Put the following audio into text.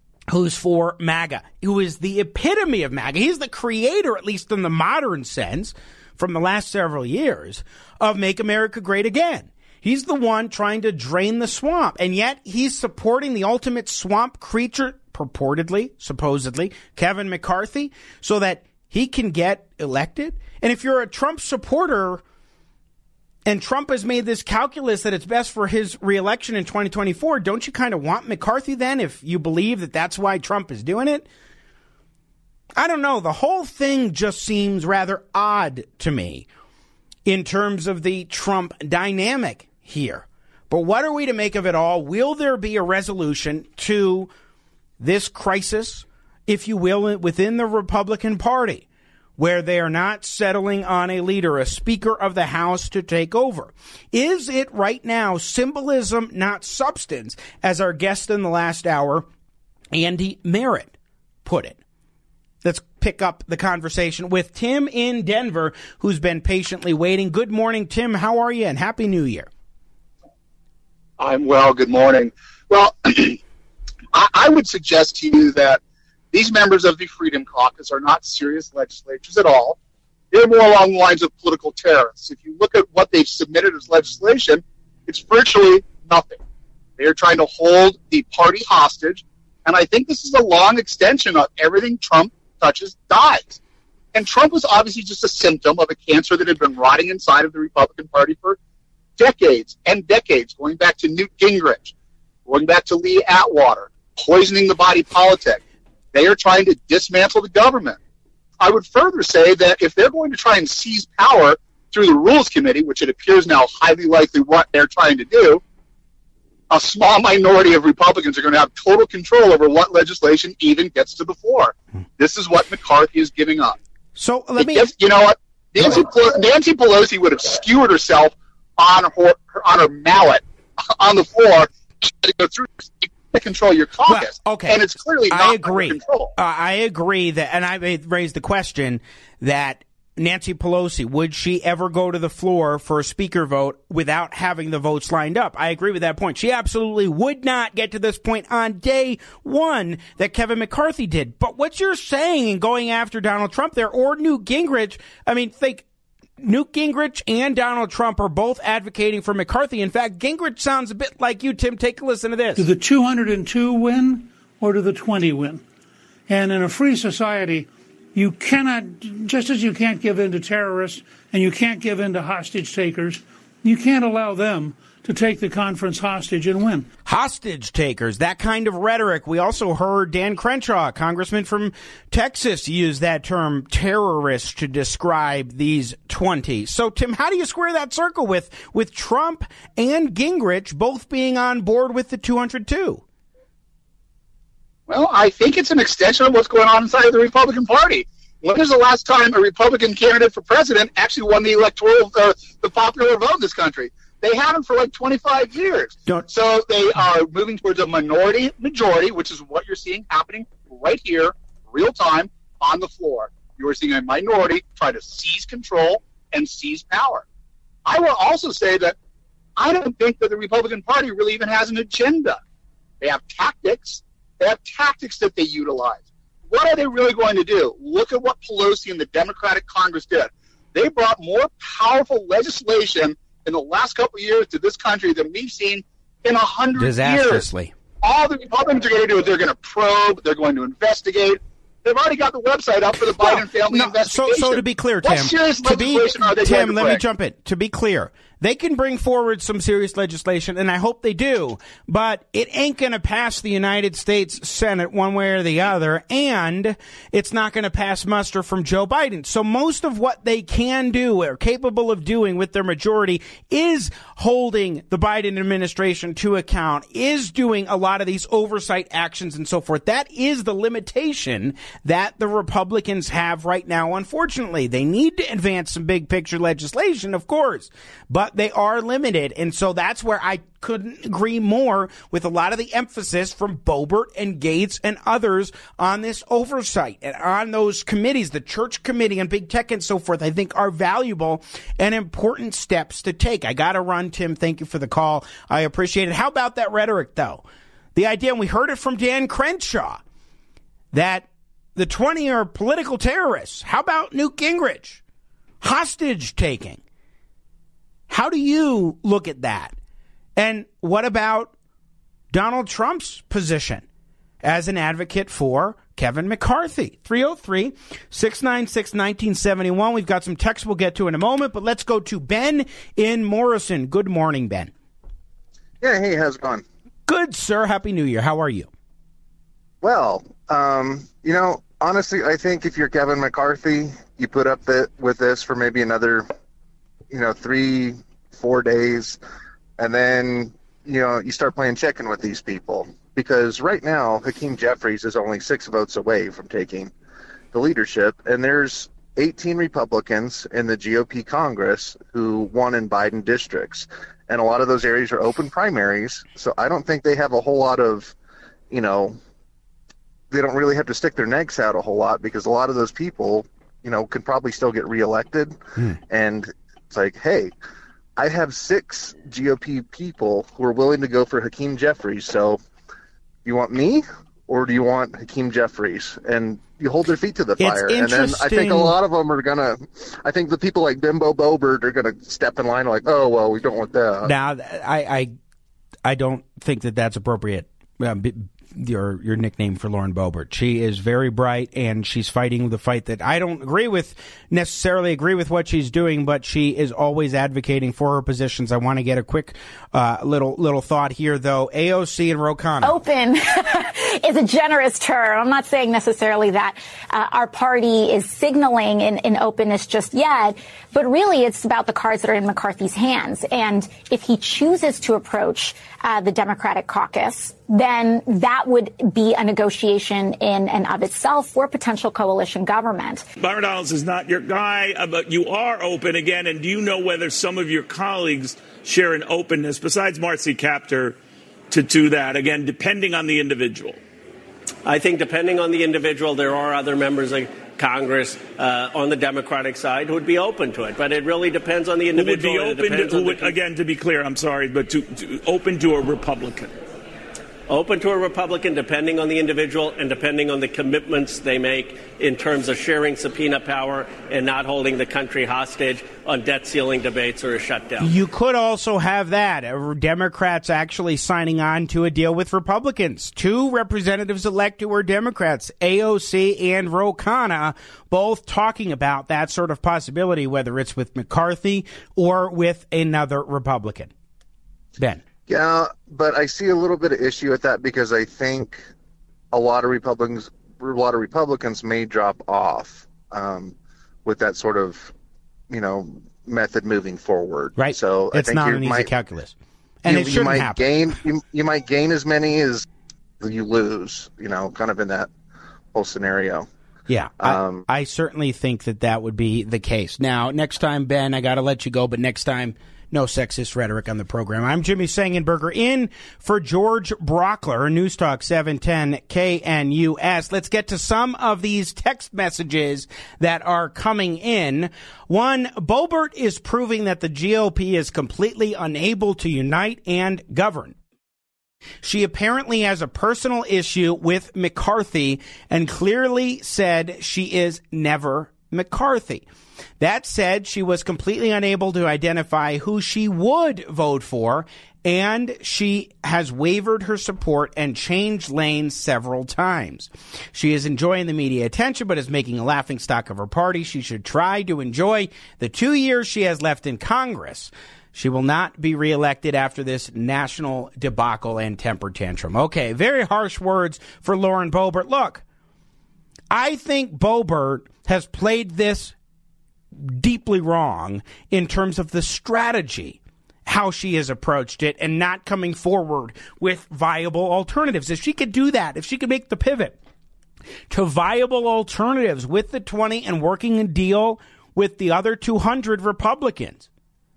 who's for MAGA, who is the epitome of MAGA. He's the creator, at least in the modern sense, from the last several years, of Make America Great Again. He's the one trying to drain the swamp, and yet he's supporting the ultimate swamp creature, purportedly, supposedly, Kevin McCarthy, so that he can get elected. And if you're a Trump supporter, and Trump has made this calculus that it's best for his reelection in 2024. Don't you kind of want McCarthy then if you believe that that's why Trump is doing it? I don't know. The whole thing just seems rather odd to me in terms of the Trump dynamic here. But what are we to make of it all? Will there be a resolution to this crisis, if you will, within the Republican Party? Where they are not settling on a leader, a Speaker of the House to take over. Is it right now symbolism, not substance, as our guest in the last hour, Andy Merritt, put it? Let's pick up the conversation with Tim in Denver, who's been patiently waiting. Good morning, Tim. How are you? And Happy New Year. I'm well. Good morning. Well, I would suggest to you that these members of the Freedom Caucus are not serious legislators at all. They're more along the lines of political terrorists. If you look at what they've submitted as legislation, it's virtually nothing. They are trying to hold the party hostage, and I think this is a long extension of everything Trump touches dies. And Trump was obviously just a symptom of a cancer that had been rotting inside of the Republican Party for decades and decades, going back to Newt Gingrich, going back to Lee Atwater, poisoning the body politic. They are trying to dismantle the government. I would further say that if they're going to try and seize power through the Rules Committee, which it appears now highly likely what they're trying to do, a small minority of Republicans are going to have total control over what legislation even gets to the floor. This is what McCarthy is giving up. So let me. you know what? Nancy, Nancy Pelosi would have skewered herself on her on her mallet on the floor to go through to control your caucus. Well, okay, and it's clearly I agree. Uh, I agree that, and I raised the question that Nancy Pelosi would she ever go to the floor for a speaker vote without having the votes lined up? I agree with that point. She absolutely would not get to this point on day one that Kevin McCarthy did. But what you're saying and going after Donald Trump there or Newt Gingrich, I mean, think Newt Gingrich and Donald Trump are both advocating for McCarthy. In fact, Gingrich sounds a bit like you, Tim. Take a listen to this. Do the 202 win or do the 20 win? And in a free society, you cannot, just as you can't give in to terrorists and you can't give in to hostage takers, you can't allow them to take the conference hostage and win. Hostage takers, that kind of rhetoric. We also heard Dan Crenshaw, congressman from Texas, use that term terrorist to describe these 20. So, Tim, how do you square that circle with, with Trump and Gingrich both being on board with the 202? Well, I think it's an extension of what's going on inside of the Republican Party. When was the last time a Republican candidate for president actually won the electoral, uh, the popular vote in this country? They haven't for like 25 years. Don't. So they are moving towards a minority majority, which is what you're seeing happening right here, real time, on the floor. You are seeing a minority try to seize control and seize power. I will also say that I don't think that the Republican Party really even has an agenda. They have tactics. They have tactics that they utilize. What are they really going to do? Look at what Pelosi and the Democratic Congress did. They brought more powerful legislation in the last couple of years to this country than we've seen in a hundred years. Disastrously. All the Republicans are going to do is they're going to probe, they're going to investigate. They've already got the website up for the Biden family No, so, investigation. so to be clear, Tim, to be, Tim, let me jump in. To be clear, they can bring forward some serious legislation, and I hope they do, but it ain't going to pass the United States Senate one way or the other, and it's not going to pass muster from Joe Biden. So most of what they can do or capable of doing with their majority is holding the Biden administration to account, is doing a lot of these oversight actions and so forth. That is the limitation that the Republicans have right now, unfortunately. They need to advance some big picture legislation, of course, but they are limited. And so that's where I couldn't agree more with a lot of the emphasis from Boebert and Gaetz and others on this oversight and on those committees, the church committee and big tech and so forth, I think are valuable and important steps to take. I got to run, Tim. Thank you for the call. I appreciate it. How about that rhetoric, though? The idea, and we heard it from Dan Crenshaw, that the 20 are political terrorists. How about Newt Gingrich? Hostage taking. How do you look at that? And what about Donald Trump's position as an advocate for Kevin McCarthy? 303 696 1971. We've got some text we'll get to in a moment, but let's go to Ben in Morrison. Good morning, Ben. Yeah, hey, how's it going? Good, sir. Happy New Year. How are you? Well, um, you know, honestly, I think if you're Kevin McCarthy, you put up the, with this for maybe another, you know, three, four days, and then, you know, you start playing chicken with these people. Because right now, Hakeem Jeffries is only six votes away from taking the leadership, and there's 18 Republicans in the GOP Congress who won in Biden districts. And a lot of those areas are open primaries, so I don't think they have a whole lot of, you know, they don't really have to stick their necks out a whole lot because a lot of those people, you know, can probably still get reelected. Hmm. And it's like, hey, I have six GOP people who are willing to go for Hakeem Jeffries. So, you want me or do you want Hakeem Jeffries? And you hold their feet to the fire. And then I think a lot of them are gonna. I think the people like Bimbo Boebert are gonna step in line like, oh well, we don't want that. Now, I, I, I don't think that that's appropriate. Um, your your nickname for Lauren Boebert. She is very bright and she's fighting the fight that I don't agree with necessarily agree with what she's doing, but she is always advocating for her positions. I want to get a quick uh, little little thought here though. AOC and Ro Khanna. Open is a generous term. I'm not saying necessarily that uh, our party is signaling in, in openness just yet, but really it's about the cards that are in McCarthy's hands. And if he chooses to approach uh, the Democratic caucus, then that would be a negotiation in and of itself for potential coalition government. Byron Donalds is not your guy, uh, but you are open again. And do you know whether some of your colleagues share an openness, besides Marcy Kaptur, to do that? Again, depending on the individual. I think depending on the individual, there are other members of Congress uh, on the Democratic side who would be open to it. But it really depends on the Who would be open to, would, again, to be clear, I'm sorry, but to, to open to a Republican. Open to a Republican depending on the individual and depending on the commitments they make in terms of sharing subpoena power and not holding the country hostage on debt ceiling debates or a shutdown. You could also have that. uh, Democrats actually signing on to a deal with Republicans. Two representatives elected were Democrats, AOC and Ro Khanna, both talking about that sort of possibility, whether it's with McCarthy or with another Republican. Ben. Yeah, but I see a little bit of issue with that because I think a lot of Republicans, a lot of Republicans may drop off um, with that sort of, you know, method moving forward. Right. So I it's think not an easy calculus. And you, it shouldn't you might happen. gain you, you might gain as many as you lose. You know, kind of in that whole scenario. Yeah, Um, I, I certainly think that that would be the case. Now, next time, Ben, I got to let you go, but next time, no sexist rhetoric on the program. I'm Jimmy Sengenberger in for George Brauchler, News Talk 710 KNUS. Let's get to some of these text messages that are coming in. One, Boebert is proving that the GOP is completely unable to unite and govern. She apparently has a personal issue with McCarthy and clearly said she is never McCarthy. That said, she was completely unable to identify who she would vote for, and she has wavered her support and changed lanes several times. She is enjoying the media attention, but is making a laughing stock of her party. She should try to enjoy the two years she has left in Congress. She will not be reelected after this national debacle and temper tantrum. Okay, very harsh words for Lauren Boebert. Look, I think Boebert has played this deeply wrong in terms of the strategy, how she has approached it, and not coming forward with viable alternatives. If she could do that, if she could make the pivot to viable alternatives with the 20 and working a deal with the other 200 Republicans,